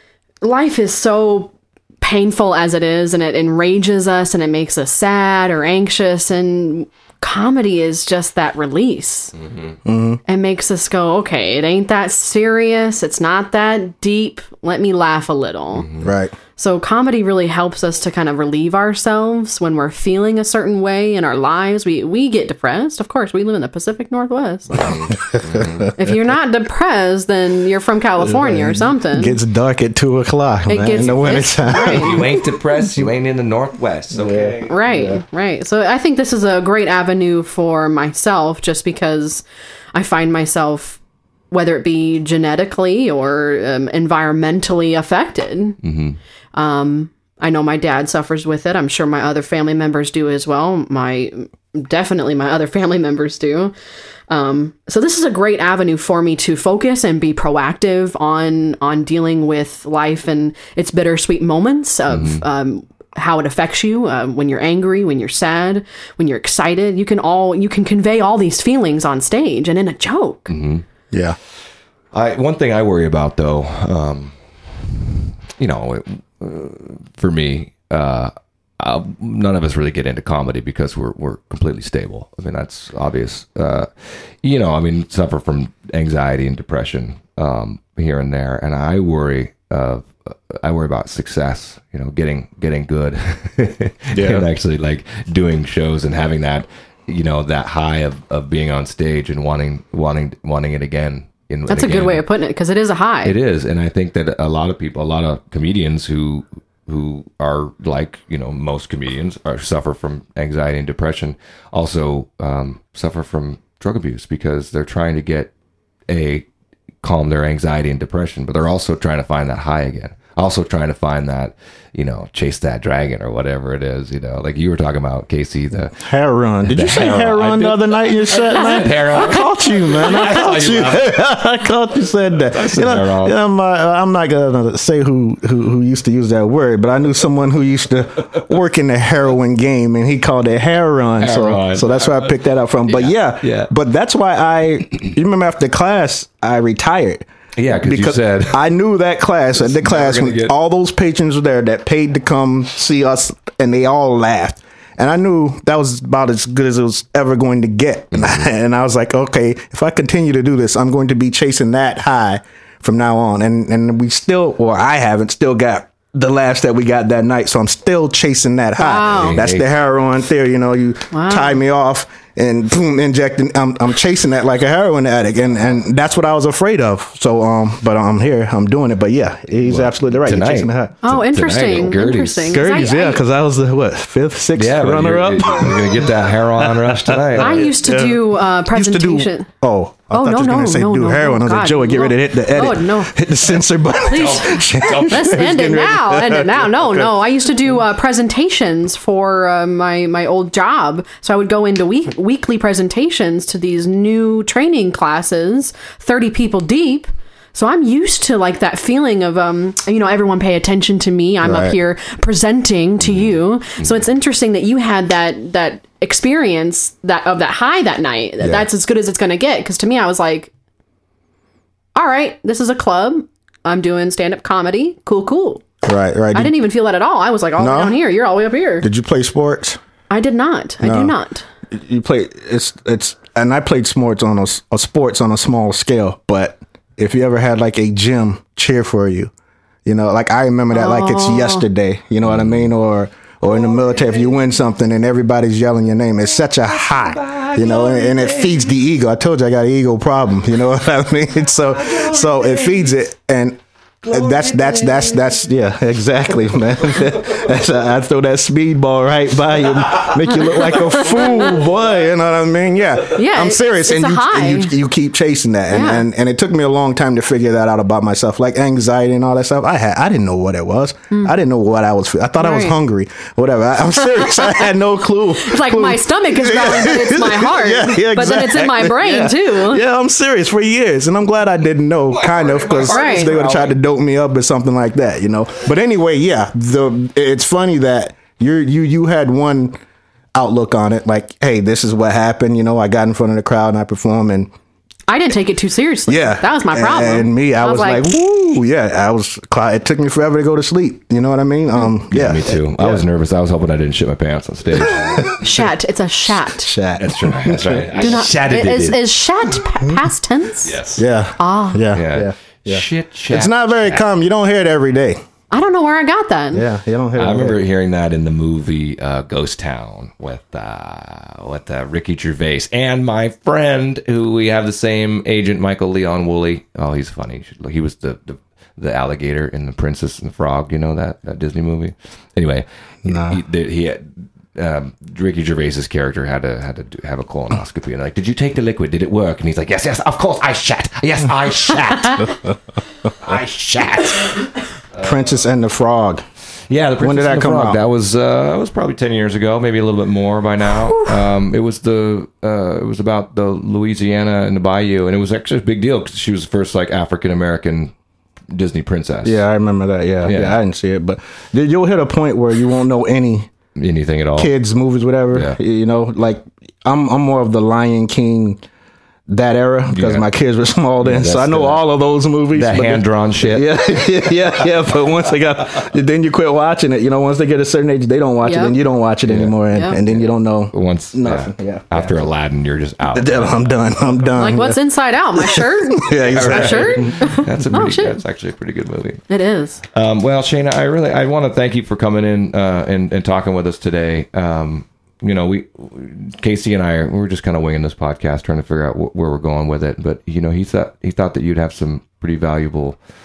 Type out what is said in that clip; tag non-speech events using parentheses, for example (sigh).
life is so painful as it is and it enrages us and it makes us sad or anxious and comedy is just that release Mm-hmm. and makes us go okay it ain't that serious it's not that deep let me laugh a little Mm-hmm. right so comedy really helps us to kind of relieve ourselves when we're feeling a certain way in our lives. We we get depressed. Of course, we live in the Pacific Northwest. if you're not depressed, then you're from California or something. gets dark at two o'clock man, in the it's- wintertime Right. You ain't depressed. You ain't in the Northwest. Okay. Right, right. So I think this is a great avenue for myself just because I find myself whether it be genetically or um, environmentally affected. Um, I know my dad suffers with it. I'm sure my other family members do as well. My definitely my other (laughs) family members do. Um, so this is a great avenue for me to focus and be proactive on on dealing with life and its bittersweet moments of um, how it affects you um, when you're angry, when you're sad, when you're excited. You can all you can convey all these feelings on stage and in a joke. Mm-hmm. Yeah. I one thing I worry about though, um, you know, it, uh, for me, uh, i none of us really get into comedy because we're we're completely stable. I mean, that's obvious. Uh, you know, I mean, suffer from anxiety and depression um, here and there, and I worry of. I worry about success, (laughs) you know, getting getting good, and actually like doing shows and having that you know that high of, of being on stage and wanting wanting wanting it again. In, That's a good way of putting it because it is a high. It is, and I think that a lot of people, a lot of comedians who who are like you know most comedians are suffer from anxiety and depression, also um, suffer from drug abuse because they're trying to get a calm their anxiety and depression, but they're also trying to find that high again. Also trying to find that, you know, chase that dragon or whatever it is, you know, like you were talking about, Casey, the (laughs) Hair run. Did you say hair hair run. I run did. the other night in your set, man? Hair run. (laughs) I caught you, man. I caught you. (laughs) I caught you said that. You know, hair run. you know, my- uh, I'm not gonna say who, who who used to use that word, but I knew someone who used to work in the heroin game, and he called it hair run. Hair so run. so that's where I picked that up from. But yeah, yeah. But that's why I. You remember after class, I retired. Yeah, 'cause you (laughs) said- I knew that class at the class gonna when get- all those patrons were there that paid to come see us, and they all laughed. And I knew that was about as good as it was ever going to get. And Mm-hmm. I, (laughs) and I was like, okay, if I continue to do this, I'm going to be chasing that high from now on. And and we still, or I haven't, still got the laughs that we got that night. So I'm still chasing that high. Wow. That's the heroin theory. You know, you Wow. tie me off and boom, injecting. I'm, I'm chasing that like a heroin addict, and and that's what I was afraid of. So um, but I'm here, I'm doing it. But yeah, he's absolutely right. You're tonight- chasing the high. oh, Tonight, interesting. Gertie's. interesting. 'Cause Gertie's, I, yeah, I- because I was the what fifth, sixth but runner you're, up. You're gonna get that hair on rush (laughs) tonight. I used to Yeah. do uh, Used to do. presentation. Oh, I Oh, thought no, you was no, gonna say no, do no, heroin. I was God, like, Joey, get no. ready to hit the edit. Lord, no. Hit the censor button. Please. Let's end it now. End it now. No, no. I used to do uh, presentations for uh, my my old job, so I would go into week, weekly presentations to these new training classes, thirty people deep. So I'm used to like that feeling of um, you know, everyone pay attention to me. I'm Right. up here presenting to you. So it's interesting that you had that that experience that of that high that night. That's as good as it's going to get. Because to me, I was like, all right, this is a club. I'm doing stand up comedy. Cool, cool. (laughs) Right, right. I Did, didn't even feel that at all. I was like, all the way No? down here. You're all the way up here. did you play sports? I did not. I do not. you play it's it's and I played sports on a, s- a sports on a small scale, but if you ever had like a gym cheer for you, you know, like I remember that like it's Oh. yesterday, you know what I mean, or or in the military if you win something and everybody's yelling your name, it's such a high, you know, and, and it feeds the ego. I told you I got an ego problem, you know (laughs) what I mean? So so it feeds it and. that's that's that's that's yeah (laughs) exactly man. that's, I throw that speedball right by you, make you look like a fool, boy. You know what I mean? Yeah, Yeah, I'm it's- serious, it's and, a you, high. and you you keep chasing that, and, Yeah. and and it took me a long time to figure that out about myself, like anxiety and all that stuff. I had I didn't know what it was. I didn't know what I was. fe- I thought I was Hmm. Right. hungry, whatever. I, (laughs) I'm serious. I had no clue. It's (laughs) like my stomach is growling, but it's my heart. But then it's in my exactly. brain, Yeah. too. Yeah, I'm serious for years, and I'm glad I didn't know, kind of, because Right. they would have tried to dope me up or something like that, you know. But anyway, yeah, the it's funny that you you you had one outlook on it, like, hey, this is what happened, you know. I got in front of the crowd and I performed, and I didn't take it too seriously. yeah, That was my And- problem. And, me, I, was, like, woo, yeah, I was. It took me forever to go to sleep. You know what I mean? Um, yeah, Me too. I was nervous. I was hoping I didn't shit my pants on stage. shat. It's a (laughs) shat. Chat. That's right. That's right. I Do not. shattered It is, it. is shat pa- Mm-hmm. past tense? Yes. Yeah. Ah. Yeah. Yeah. Yeah. yeah. Shit. Chat. It's not very common. You don't hear it every day. I don't know where I got that. Yeah, you don't hear. I it remember hearing that in the movie uh, Ghost Town with uh, with uh, Ricky Gervais and my friend who we have the same agent, Michael Leon Woolley. Oh, he's funny. You should look. He was the, the the alligator in the Princess and the Frog. You know that, that Disney movie. Anyway, he- he, the- he had- um, Ricky Gervais's character had to had to do, have a colonoscopy and like, did you take the liquid? Did it work? And he's like, yes, yes, of course, I shat. Yes, I shat. I shat. Princess and the Frog. Yeah, the Princess When did that and the come Frog. out? That was uh, that was probably ten years ago, maybe a little bit more by now. um, it was the uh, it was about the Louisiana and the Bayou, and it was actually a big deal because she was the first like African American Disney princess. Yeah, I remember that. Yeah, yeah, Yeah. I didn't see it, but dude, you'll hit a point where you won't know any anything at all. kids movies, whatever. Yeah. You know, like I'm, I'm more of the Lion King that era because Yeah. my kids were (laughs) small then, so I that's know the- all of those movies. That but hand then- drawn shit. yeah, (laughs) yeah, yeah, yeah. But once they got, then you quit watching it. You know, once they get a certain age, they don't watch Yep. it, and you don't watch it anymore, and, Yep. and then you don't know. Once Nothing, yeah. yeah. after Aladdin, you're just out. I'm done. I'm done. Like what's inside out? My shirt. (laughs) Yeah, exactly. My shirt. (laughs) That's a Oh, pretty. shit. that's actually a pretty good movie. It is. Um, well, Shayna, I really I want to thank you for coming in uh, and and talking with us today. Um, you know, we Casey and I are, we were just kind of winging this podcast, trying to figure out wh- where we're going with it. But you know, he thought he thought that you'd have some pretty valuable